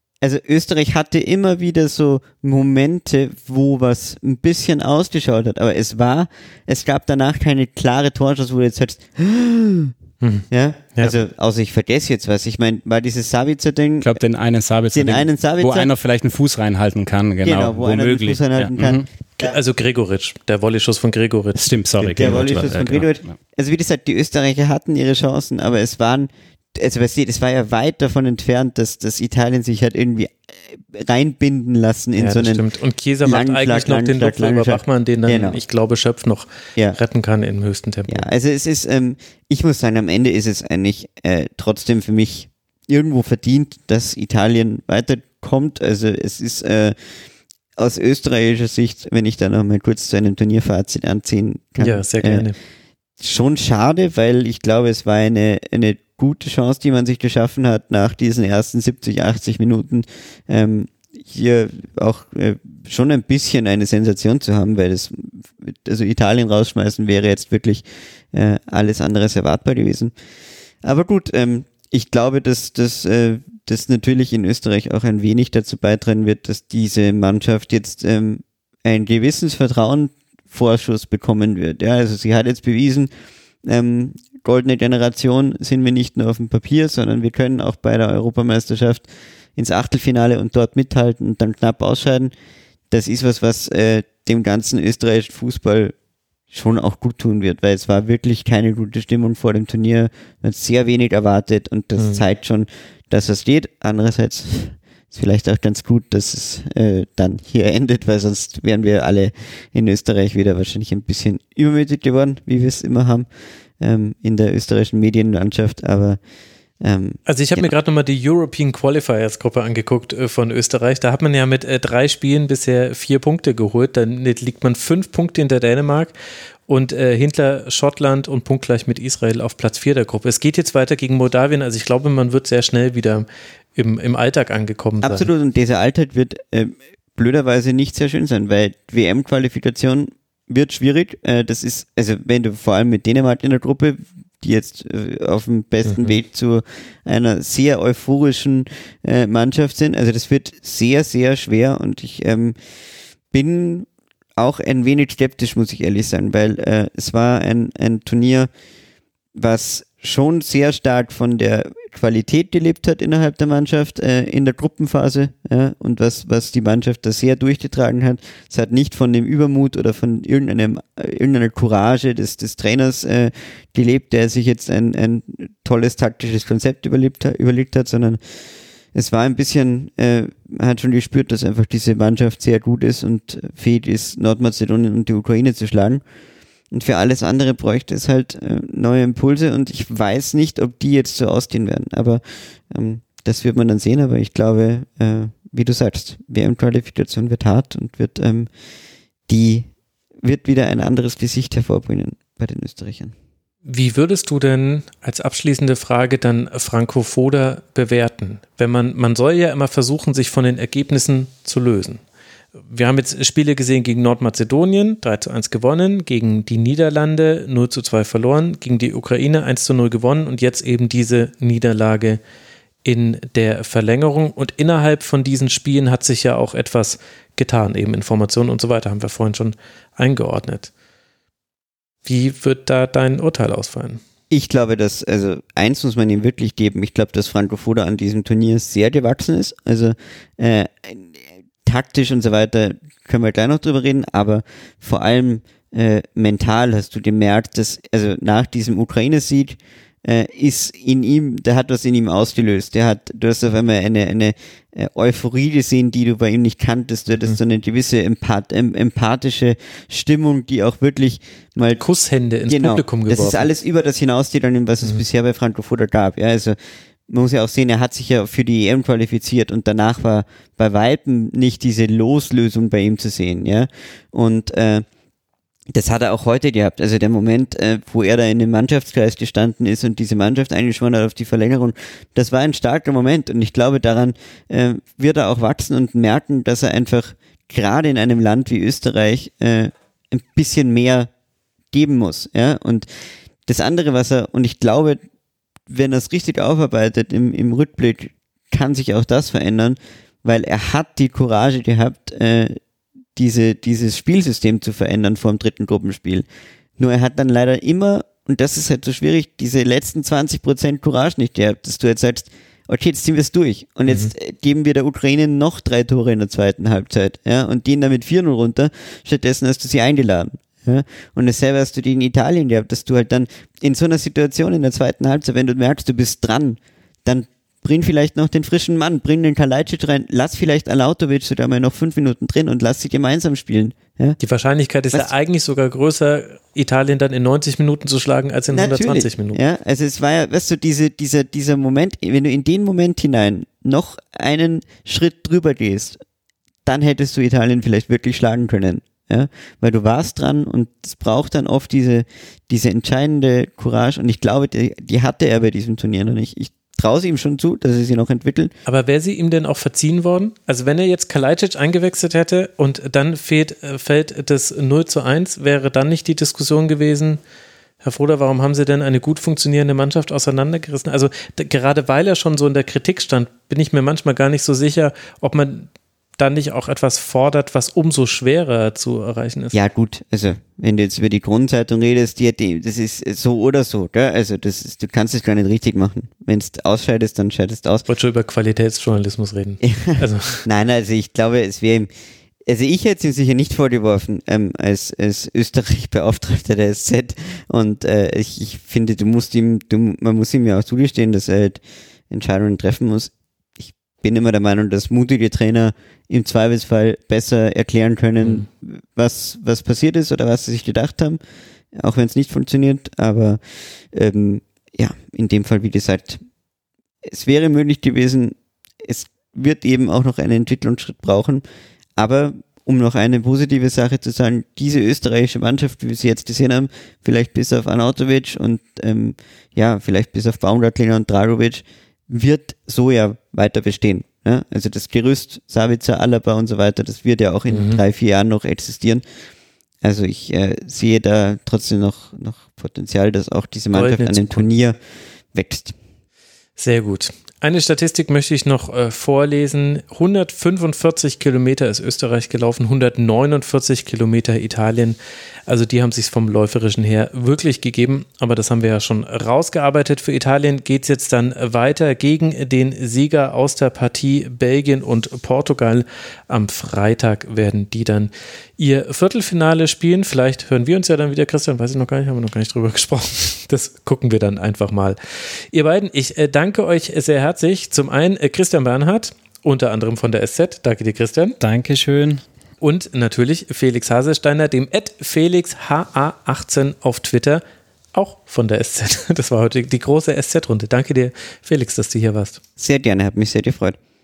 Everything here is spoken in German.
also Österreich hatte immer wieder so Momente, wo was ein bisschen ausgeschaut hat, aber es war, es gab danach keine klare Torschuss, wo du jetzt hörst, hm. ja? ja? also außer ich vergesse jetzt was. Ich meine, war dieses Sabitzer-Ding. Ich glaube, den einen Sabitzer, den einen Sabitzer, wo einer vielleicht einen Fuß reinhalten kann, genau, genau wo einer den Fuß reinhalten ja. kann. Mhm. Also Gregoritsch, der Volley-Schuss von Gregoritsch. Stimmt, sorry. Der Volley-Schuss von genau. Gregoritsch. Also wie gesagt, die Österreicher hatten ihre Chancen, aber es waren also weißt du, das war ja weit davon entfernt, dass, dass Italien sich hat irgendwie äh, reinbinden lassen in ja, so einen. Stimmt. Und Kieser macht eigentlich noch den Lupfer über Bachmann, den dann, genau. ich glaube, Schöpf noch ja. retten kann im höchsten Tempo. Ja, also es ist, ähm, ich muss sagen, am Ende ist es eigentlich äh, trotzdem für mich irgendwo verdient, dass Italien weiterkommt. Also es ist äh, aus österreichischer Sicht, wenn ich da noch mal kurz zu einem Turnierfazit anziehen kann. Ja, sehr gerne. Äh, schon schade, weil ich glaube, es war eine, eine gute Chance, die man sich geschaffen hat, nach diesen ersten 70, 80 Minuten ähm, hier auch äh, schon ein bisschen eine Sensation zu haben, weil das, also Italien rausschmeißen wäre jetzt wirklich äh, alles anderes erwartbar gewesen. Aber gut, ähm, ich glaube, dass dass äh, das natürlich in Österreich auch ein wenig dazu beitragen wird, dass diese Mannschaft jetzt ähm, ein gewisses Vertrauenvorschuss bekommen wird. Ja, also sie hat jetzt bewiesen, ähm, goldene Generation sind wir nicht nur auf dem Papier, sondern wir können auch bei der Europameisterschaft ins Achtelfinale und dort mithalten und dann knapp ausscheiden. Das ist was, was äh, dem ganzen österreichischen Fußball schon auch gut tun wird, weil es war wirklich keine gute Stimmung vor dem Turnier. Man hat sehr wenig erwartet und das mhm. zeigt schon, dass es geht. Andererseits ist vielleicht auch ganz gut, dass es äh, dann hier endet, weil sonst wären wir alle in Österreich wieder wahrscheinlich ein bisschen übermütig geworden, wie wir es immer haben ähm, in der österreichischen Medienlandschaft, aber ähm, also ich habe genau. mir gerade nochmal die European Qualifiers Gruppe angeguckt äh, von Österreich. Da hat man ja mit äh, drei Spielen bisher vier Punkte geholt. Dann liegt man fünf Punkte hinter Dänemark und äh, hinter Schottland und punktgleich mit Israel auf Platz vier der Gruppe. Es geht jetzt weiter gegen Moldawien. Also ich glaube, man wird sehr schnell wieder im, im Alltag angekommen sein. Absolut. Und dieser Alltag wird äh, blöderweise nicht sehr schön sein, weil WM-Qualifikation wird schwierig. Äh, das ist, also wenn du vor allem mit Dänemark in der Gruppe, die jetzt äh, auf dem besten mhm. Weg zu einer sehr euphorischen äh, Mannschaft sind, also das wird sehr, sehr schwer und ich ähm, bin auch ein wenig skeptisch, muss ich ehrlich sein, weil äh, es war ein, ein Turnier, was schon sehr stark von der Qualität gelebt hat innerhalb der Mannschaft äh, in der Gruppenphase ja, und was, was die Mannschaft da sehr durchgetragen hat. Es hat nicht von dem Übermut oder von irgendeinem, äh, irgendeiner Courage des, des Trainers äh, gelebt, der sich jetzt ein, ein tolles taktisches Konzept überlebt, überlegt hat, sondern es war ein bisschen, äh, man hat schon gespürt, dass einfach diese Mannschaft sehr gut ist und fähig ist, Nordmazedonien und die Ukraine zu schlagen. Und für alles andere bräuchte es halt äh, neue Impulse und ich weiß nicht, ob die jetzt so ausgehen werden. Aber ähm, das wird man dann sehen. Aber ich glaube, äh, wie du sagst, WM-Qualifikation wird hart und wird ähm, die wird wieder ein anderes Gesicht hervorbringen bei den Österreichern. Wie würdest du denn als abschließende Frage dann Franco Foda bewerten? Wenn man, man soll ja immer versuchen, sich von den Ergebnissen zu lösen wir haben jetzt Spiele gesehen gegen Nordmazedonien, 3 zu 1 gewonnen, gegen die Niederlande 0 zu 2 verloren, gegen die Ukraine 1 zu 0 gewonnen und jetzt eben diese Niederlage in der Verlängerung. Und innerhalb von diesen Spielen hat sich ja auch etwas getan, eben Informationen und so weiter, haben wir vorhin schon eingeordnet. Wie wird da dein Urteil ausfallen? Ich glaube, dass, also eins muss man ihm wirklich geben. Ich glaube, dass Franco Foda an diesem Turnier sehr gewachsen ist. Also äh, taktisch und so weiter können wir gleich noch drüber reden, aber vor allem äh, mental hast du gemerkt, dass, also nach diesem Ukraine-Sieg, äh, ist in ihm, der hat was in ihm ausgelöst. Der hat, du hast auf einmal eine, eine äh, Euphorie gesehen, die du bei ihm nicht kanntest. Du hattest mhm. so eine gewisse empath empathische Stimmung, die auch wirklich mal Kusshände ins genau, Publikum geworfen. Das ist alles über das hinausgeht, was es mhm. bisher bei Franco Foda gab. Ja, also man muss ja auch sehen, er hat sich ja für die EM qualifiziert und danach war bei Weitem nicht diese Loslösung bei ihm zu sehen, ja. Und äh, das hat er auch heute gehabt. Also der Moment, äh, wo er da in dem Mannschaftskreis gestanden ist und diese Mannschaft eingeschworen hat auf die Verlängerung, das war ein starker Moment und ich glaube, daran äh, wird er auch wachsen und merken, dass er einfach gerade in einem Land wie Österreich äh, ein bisschen mehr geben muss. Ja? Und das andere, was er, und ich glaube, wenn er es richtig aufarbeitet im, im Rückblick, kann sich auch das verändern, weil er hat die Courage gehabt, äh, diese, dieses Spielsystem zu verändern vor dem dritten Gruppenspiel. Nur er hat dann leider immer, und das ist halt so schwierig, diese letzten 20% Courage nicht gehabt, dass du jetzt sagst, okay, jetzt ziehen wir es durch. Und jetzt mhm. geben wir der Ukraine noch drei Tore in der zweiten Halbzeit, ja, und gehen damit 4-0 runter. Stattdessen hast du sie eingeladen. Ja, und dasselbe hast du die in Italien gehabt, dass du halt dann in so einer Situation in der zweiten Halbzeit, wenn du merkst, du bist dran, dann bring vielleicht noch den frischen Mann, bring den Kalajdzic rein, lass vielleicht Alautovic sogar mal noch fünf Minuten drin und lass sie gemeinsam spielen. Ja? Die Wahrscheinlichkeit ist Was? ja eigentlich sogar größer, Italien dann in 90 Minuten zu schlagen, als in Natürlich, 120 Minuten. Ja, also es war ja, weißt du, diese, dieser, dieser Moment, wenn du in den Moment hinein noch einen Schritt drüber gehst, dann hättest du Italien vielleicht wirklich schlagen können. Ja, weil du warst dran und es braucht dann oft diese, diese entscheidende Courage und ich glaube, die, die hatte er bei diesem Turnier noch nicht. Ich traue es ihm schon zu, dass er sie noch entwickelt. Aber wäre sie ihm denn auch verziehen worden? Also wenn er jetzt Kalajdzic eingewechselt hätte und dann fehlt, äh, fällt das 0 zu 1, wäre dann nicht die Diskussion gewesen, Herr Froder, warum haben Sie denn eine gut funktionierende Mannschaft auseinandergerissen? Also gerade weil er schon so in der Kritik stand, bin ich mir manchmal gar nicht so sicher, ob man dann nicht auch etwas fordert, was umso schwerer zu erreichen ist. Ja, gut, also wenn du jetzt über die Grundzeitung redest, die, das ist so oder so, gell? also das ist, du kannst es gar nicht richtig machen. Wenn du ausscheidest, dann scheidest du aus. Ich wollte schon über Qualitätsjournalismus reden. also. Nein, also ich glaube, es wäre ihm, also ich hätte es ihm sicher nicht vorgeworfen ähm, als, als Österreich-Beauftragter der SZ und äh, ich, ich finde, du musst ihm, du, man muss ihm ja auch zugestehen, dass er halt Entscheidungen treffen muss bin immer der Meinung, dass mutige Trainer im Zweifelsfall besser erklären können, mhm. was, was passiert ist oder was sie sich gedacht haben, auch wenn es nicht funktioniert. Aber ähm, ja, in dem Fall, wie gesagt, es wäre möglich gewesen, es wird eben auch noch einen Entwicklungsschritt brauchen. Aber um noch eine positive Sache zu sagen, diese österreichische Mannschaft, wie wir sie jetzt gesehen haben, vielleicht bis auf Anatovic und ähm, ja, vielleicht bis auf Baumgartlinger und Dragovic, wird so ja weiter bestehen. Ja? Also das Gerüst, Savitzer, Alaba und so weiter, das wird ja auch in mhm. drei, vier Jahren noch existieren. Also ich äh, sehe da trotzdem noch, noch Potenzial, dass auch diese Mannschaft an dem Turnier wächst. Sehr gut. Eine Statistik möchte ich noch äh, vorlesen. 145 Kilometer ist Österreich gelaufen, 149 Kilometer Italien. Also die haben sich vom Läuferischen her wirklich gegeben, aber das haben wir ja schon rausgearbeitet. Für Italien geht es jetzt dann weiter gegen den Sieger aus der Partie Belgien und Portugal. Am Freitag werden die dann ihr Viertelfinale spielen. Vielleicht hören wir uns ja dann wieder, Christian, weiß ich noch gar nicht, haben wir noch gar nicht drüber gesprochen. Das gucken wir dann einfach mal. Ihr beiden, ich äh, danke euch sehr herzlich. Zum einen äh, Christian Bernhard, unter anderem von der SZ. Danke dir, Christian. Dankeschön und natürlich Felix Haselsteiner, dem FelixHA18 auf Twitter, auch von der SZ. Das war heute die große SZ-Runde. Danke dir, Felix, dass du hier warst. Sehr gerne, hat mich sehr gefreut.